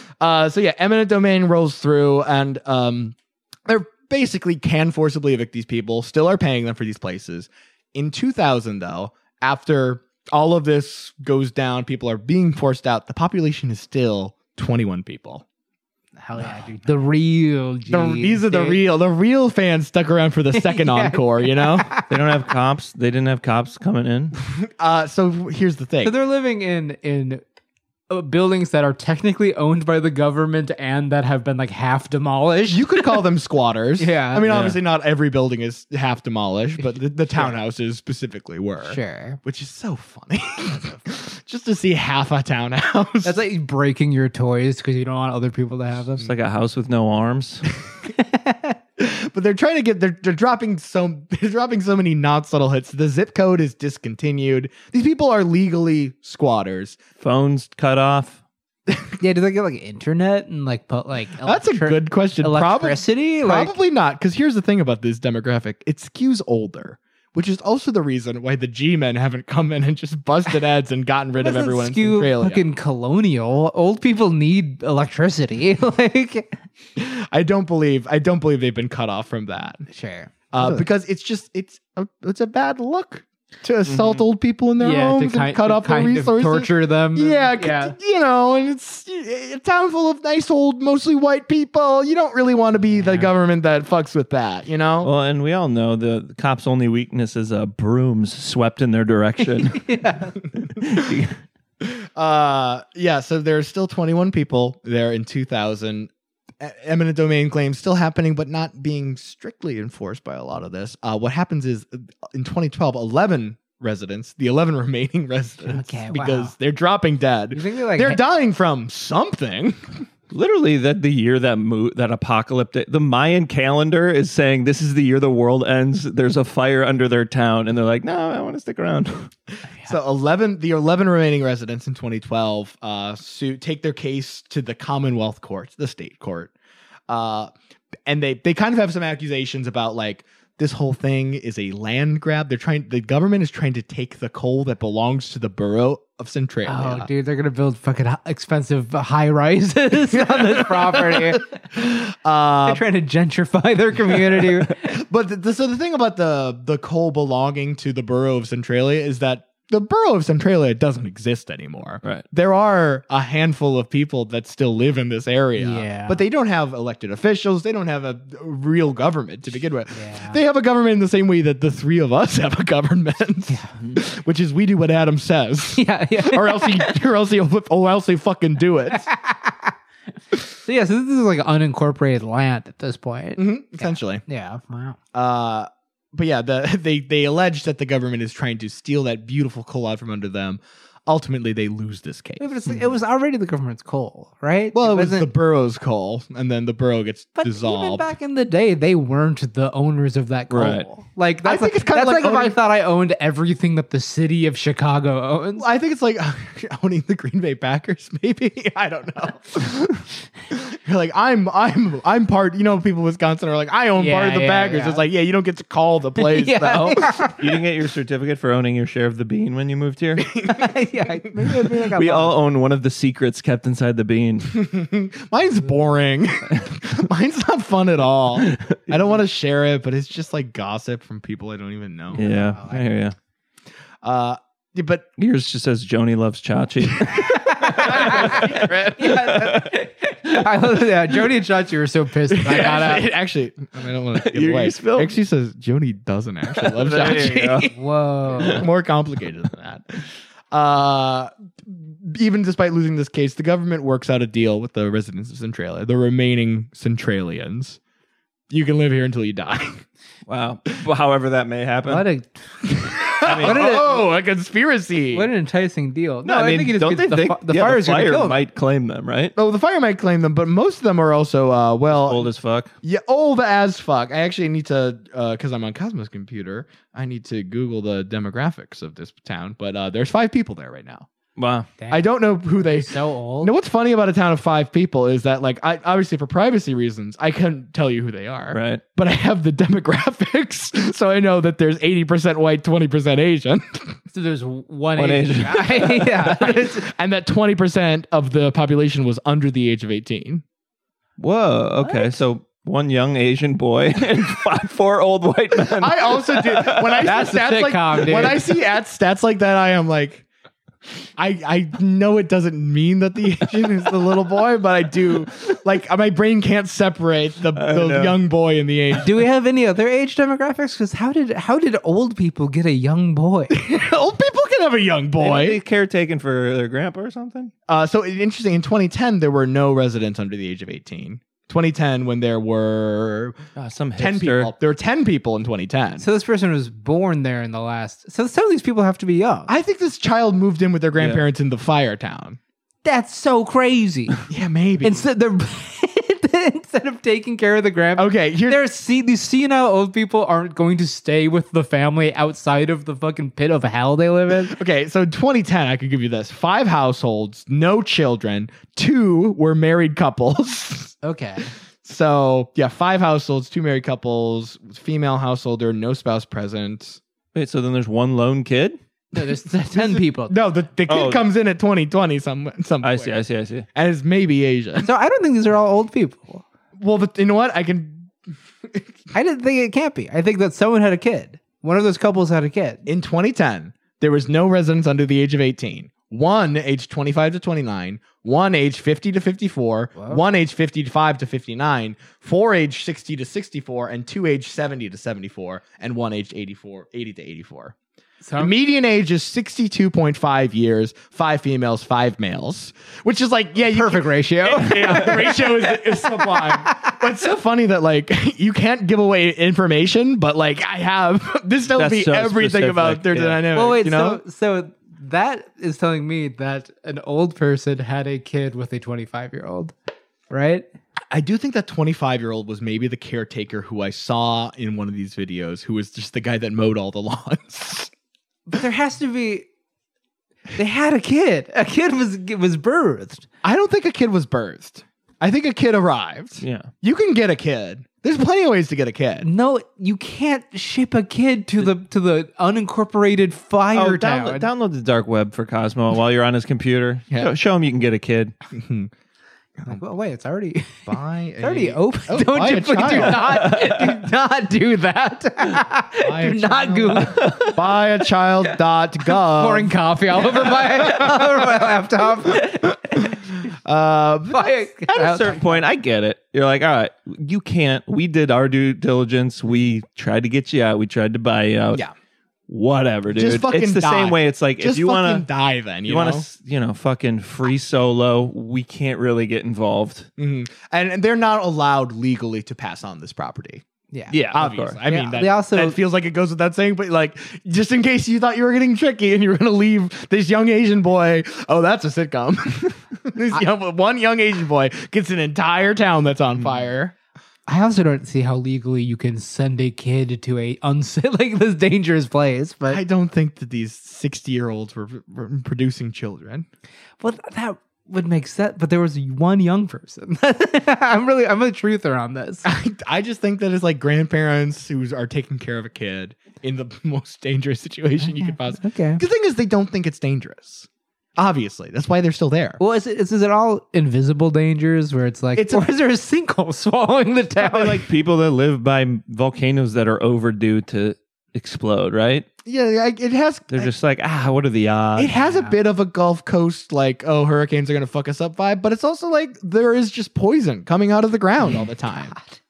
uh, so yeah, eminent domain rolls through, and um, they're basically can forcibly evict these people. Still are paying them for these places. In 2000, though, after all of this goes down, people are being forced out. The population is still 21 people. Hell yeah, dude. The real G's, The- these are the dude. real, the real fans stuck around for the second encore. You know. They don't have cops. They didn't have cops coming in. Uh, so here's the thing. So they're living in in uh, buildings that are technically owned by the government and that have been like half demolished. You could call them squatters. Yeah. I mean, Yeah. obviously, not every building is half demolished, but the, the townhouses specifically were. sure. Which is so funny. Just to see half a townhouse. That's like breaking your toys because you don't want other people to have them. It's like a house with no arms. but they're trying to get they're, they're dropping so they're dropping so many not subtle hits. The zip code is discontinued. These people are legally squatters. Phones cut off. Yeah, do they get like internet and like put like That's a electri- good question. Prob- electricity? like, Probably not, because here's the thing about this demographic: it skews older, which is also the reason why the G-men haven't come in and just busted ads and gotten rid of doesn't everyone in skew Centralia. fucking colonial. Old people need electricity. like I don't believe I don't believe they've been cut off from that sure. uh, because it's just it's a, it's a bad look Mm-hmm. to assault old people in their homes and cut off their resources. torture them. Yeah, c- you know, and it's eh, a town full of nice old, mostly white people. You don't really want to be the government that fucks with that, you know. Well, and we all know the, the cops' only weakness is uh, brooms swept in their direction. Uh, yeah. So there are still 21 people there in 2000. E- Eminent domain claims still happening, but not being strictly enforced by a lot of this. Uh, what happens is uh, in 2012, 11 residents, the 11 remaining residents, Okay, wow. because they're dropping You dead. think they like They're dying from something. Literally, that the year that mo- that apocalyptic the Mayan calendar is saying this is the year the world ends. There's a fire under their town, and they're like, "No, I want to stick around." So 11, the 11 remaining residents in 2012 uh, sue, take their case to the Commonwealth Court, the state court. Uh, and they, they kind of have some accusations about like this whole thing is a land grab. They're trying, the government is trying to take the coal that belongs to the borough of Oh, Centralia. dude, they're gonna build fucking hi- expensive uh, high rises on this property. Um, Uh, they're trying to gentrify their community. but the, the, so the thing about the, the coal belonging to the borough of Centralia is that the borough of Centralia doesn't exist anymore. right. there are a handful of people that still live in this area. Yeah. But they don't have elected officials. They don't have a real government to begin with. Yeah. They have a government in the same way that the three of us have a government, which is we do what Adam says. yeah, yeah. or else he, or else he, or else he fucking do it. So yeah, so this is like unincorporated land at this point. Mhm, essentially. Yeah. Wow. Uh, but yeah, the, they they allege that the government is trying to steal that beautiful coal out from under them. Ultimately, they lose this case. Yeah, but it's like- it was already the government's coal, right? Well, it was wasn't- the borough's coal, and then the borough gets But even dissolved. back in the day, they weren't the owners of that coal. Right. Like that's think like, it's kinda that's like like, if I owning- thought I owned everything that the city of Chicago owns. Well, I think it's like owning the Green Bay Packers, maybe. I don't know. You're like, I'm I'm I'm part you know, people in Wisconsin are like, I own part of Yeah, the yeah, Packers. yeah. It's like, yeah, you don't get to call the plays Yeah, though. You didn't get your certificate for owning your share of the bean when you moved here. yeah, maybe, maybe I got we lost. all own one of the secrets kept inside the bean. Mine's boring. Mine's not fun at all. I don't want to share it, but it's just like gossip from people I don't even know. yeah, I hear Uh yeah, but you. Yours just says Joni loves Chachi. I love that. Jody and Chachi were so pissed. That I got out. it actually I, mean, I don't want to give You- away. you spilled- Actually says Joni doesn't actually love Chachi. Whoa. more complicated than that. Uh, even despite losing this case, the government works out a deal with the residents of Centralia, the remaining Centralians. You can live here until you die. Wow. Well, however that may happen. What a I mean, what a- oh, a conspiracy! what an enticing deal. no, I, mean, it is don't they because think fi- the yeah, fire is going to fire kill them. might claim them, right? oh, the fire might claim them, but most of them are also uh, well, Old as fuck. yeah, old as fuck. I actually need to because I'm on Cosmos computer. I need to Google the demographics of this town, but uh, there's five people there right now. Wow. I don't know who they so old. Now, what's funny about a town of five people is that, like, I obviously for privacy reasons, I couldn't tell you who they are, Right. but I have the demographics, so I know that there's eighty percent white, twenty percent Asian, So there's one, One Asian. Asian guy. yeah. and that twenty percent of the population was under the age of eighteen. Whoa. Okay. So one young Asian boy and five, four old white men. I also do when I That's see a stats sitcom, like dude. when I see at stats like that, I am like. I, I know it doesn't mean that the Asian is the little boy, but I do like uh, my brain can't separate the, the know. young boy and the Asian. Do we have any other age demographics? Because how did how did old people get a young boy? Old people can have a young boy. They caretaken for their grandpa or something? Uh, so it- interesting. In 2010, there were no residents under the age of 18. 2010, when there were Ah, some hipster. 10 people, there were 10 people in 2010. So this person was born there in the last. So some of these people have to be young. I think this child moved in with their grandparents in the fire town. That's so crazy. Yeah, maybe. Instead, they're instead of taking care of the grandpa. Okay, here- there's see these senile old people aren't going to stay with the family outside of the fucking pit of hell they live in. Okay, so 2010, I could give you this. Five households, no children. Two were married couples. Okay, so, yeah, five households, two married couples, female householder, no spouse present. Wait, so then there's one lone kid? no, there's ten people. No, the, the kid Oh. comes in at 2020 some, somewhere. I see, I see, I see. And is maybe Asian. So I don't think these are all old people. Well, the, you know what? I can. I didn't think it can't be. I think that someone had a kid. One of those couples had a kid. In 2010, there was no residents under the age of 18. One age 25 to 29, one age 50 to 54, one age 55 to 59, four age 60 to 64, and two age 70 to 74, and one age 84, 80 to 84. The median age is 62.5 years, five females, five males, which is like, yeah, you Perfect ratio. yeah, ratio is, is sublime. But it's so funny that like you can't give away information, but like I have this tells That's me so everything specific, about their yeah. dynamics. Well, wait, you know? so, so that is telling me that an old person had a kid with a 25 year old, right? I do think that 25 year old was maybe the caretaker who I saw in one of these videos, who was just the guy that mowed all the lawns. But there has to be. They had a kid. A kid was was birthed. I don't think a kid was birthed. I think a kid arrived. Yeah. You can get a kid. There's plenty of ways to get a kid. No, you can't ship a kid to the to the unincorporated fire Oh, download, town. download the dark web for Cosmo while you're on his computer. Yeah. Show, show him you can get a kid. Well, Oh, wait, it's already Buy it's already open. Oh, Don't buy you a do child. not do not do that. a do not child. Google buyachild.gov. pouring coffee all over my all over my laptop. Uh, Buy a- At a certain point, I get it. You're like, all right, you can't. We did our due diligence. We tried to get you out. We tried to buy you out. yeah. Whatever, dude. Just fucking it's the die. same way. It's like if Just you fucking want to, die then, you, you want know? to, you know, fucking free solo. We can't really get involved. Mhm. and, and they're not allowed legally to pass on this property. yeah. Yeah, of Obviously. course. I mean, Yeah, that, they also- that feels like it goes without saying, but like, just in case you thought you were getting tricky and you were going to leave this young Asian boy, oh, that's a sitcom. this young, one young Asian boy gets an entire town that's on fire. I also don't see how legally you can send a kid to a unsafe, like this dangerous place. But I don't think that these 60 year olds were, were producing children. well, that would make sense. But there was one young person. I'm really, I'm a truther on this. I, I just think that it's like grandparents who are taking care of a kid in the most dangerous situation you could possibly. Okay. The thing is, they don't think it's dangerous. Obviously, that's why they're still there. Well, is it, is, is it all invisible dangers where it's like, It's a- or is there a sinkhole swallowing the Probably town? like people that live by volcanoes that are overdue to explode. Right? yeah, yeah, it has. They're just like, ah, what are the odds? It has a bit of a Gulf Coast like, oh, hurricanes are gonna fuck us up vibe, but it's also like there is just poison coming out of the ground all the time.